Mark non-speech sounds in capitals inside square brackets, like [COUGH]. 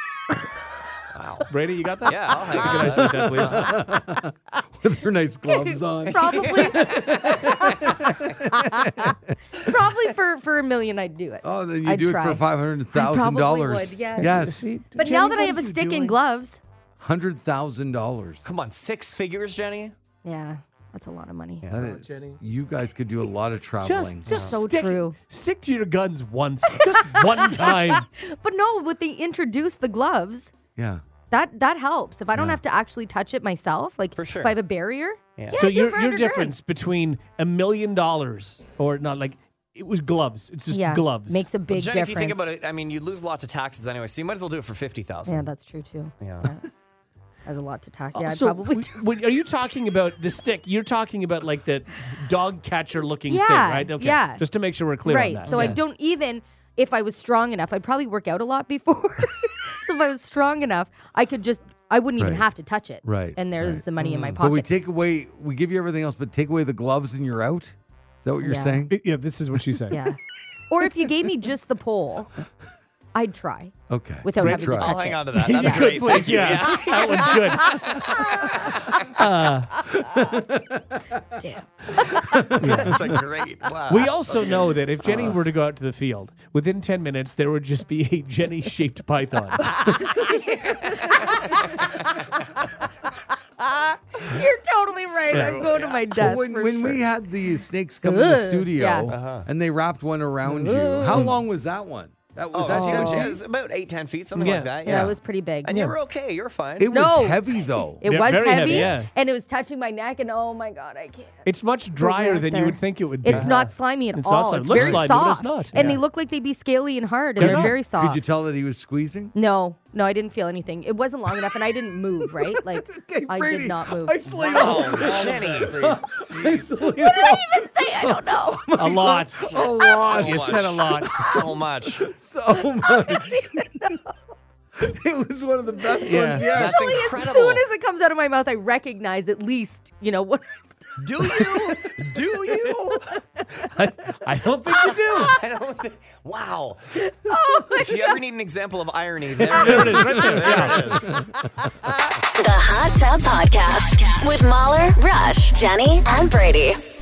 Wow. Brady, you got that? Yeah, I'll [LAUGHS] Can I have see that, please? with her [LAUGHS] nice gloves on. [LAUGHS] [LAUGHS] Probably. Probably for for a million, I'd do it. Oh, then you I'd do try. it for five hundred I thousand probably dollars. would, yes. Yes, But now that I have a stick and gloves, hundred thousand dollars. Come on, six figures, Jenny. yeah, that's a lot of money. That is, you guys could do a lot of Just, traveling. just So stick, true. [LAUGHS] Stick to your guns once, just [LAUGHS] one time. But no, what they introduced the gloves. yeah. That that helps. If I don't have to actually touch it myself, like For sure. if I have a barrier, yeah. so I do your your for 100 grand. difference between a million dollars or not like it was gloves. It's just yeah, gloves. makes a big Jenny, if difference. you think about it, I mean, you lose a lot to taxes anyway, so you might as well do it for fifty thousand. yeah, that's true too. Yeah. That's a lot to tack. Yeah, I'd Uh, so probably w- do. when- are you talking about the stick? You're talking about like the dog catcher looking thing, Yeah, right? Okay. yeah. Just to make sure we're [LAUGHS] clear on right. that. So I don't even if I was strong enough, I'd probably work out a lot before. [LAUGHS] so if I was strong enough, I could just I wouldn't even Right. have to touch it. Right, And there's right. the money in my pocket. So we take away, we give you everything else, but take away the gloves and you're out. Is that what you're Yeah. saying? yeah, this is what she's saying. [LAUGHS] yeah. or if you gave me just the pole, I'd try Okay. without Great having try. to touch I'll hang it. on [LAUGHS] to that. That's great. Good place. Thank you. Yeah. [LAUGHS] that one's good. Damn. [LAUGHS] That's a great. Wow. We also know that if Uh. Jenny were to go out to the field, within 10 minutes, there would just be a Jenny shaped [LAUGHS] python. You're totally right. I'm going to my death. But when for when sure. we had the snakes come in the Ugh, studio yeah. Uh-huh. and they wrapped one around you, how long was that one? That was Oh, that that's huge. huge. Yeah, it's about eight, ten feet, something Yeah. like that. yeah, Yeah. it was pretty big. and you were okay. You were fine. It was No. heavy though. It Yeah, was very heavy, heavy, yeah. and it was touching my neck, and oh my god, I can't. It's much drier out than there. you would think it would be. It's not slimy at It's not all. slimy. It's It looks very slimy, but it's soft, not. and Yeah. they look like they'd be scaly and hard, and they're you- very soft. Could you tell that he was squeezing? no, no, I didn't feel anything. It wasn't long enough, and I didn't move. [LAUGHS] Right, like I did Brady, not move. I slid [LAUGHS] Oh, off. Jenny. [LAUGHS] I slid off say I don't [LAUGHS] know. a lot. a lot. You much. said a lot. [LAUGHS] so much. so much. it was one of the best Yeah. ones yet. That's Really, as incredible. soon as it comes out of my mouth, I recognize at least you know [LAUGHS] what. Do you? Do you? [LAUGHS] I, I don't think you do. I don't think. Wow. Oh my If you ever need an example of [LAUGHS] irony, there There it it is. is, right there. Yeah. The Hot Tub Podcast with Mahler, Rush, Jenny, and Brady.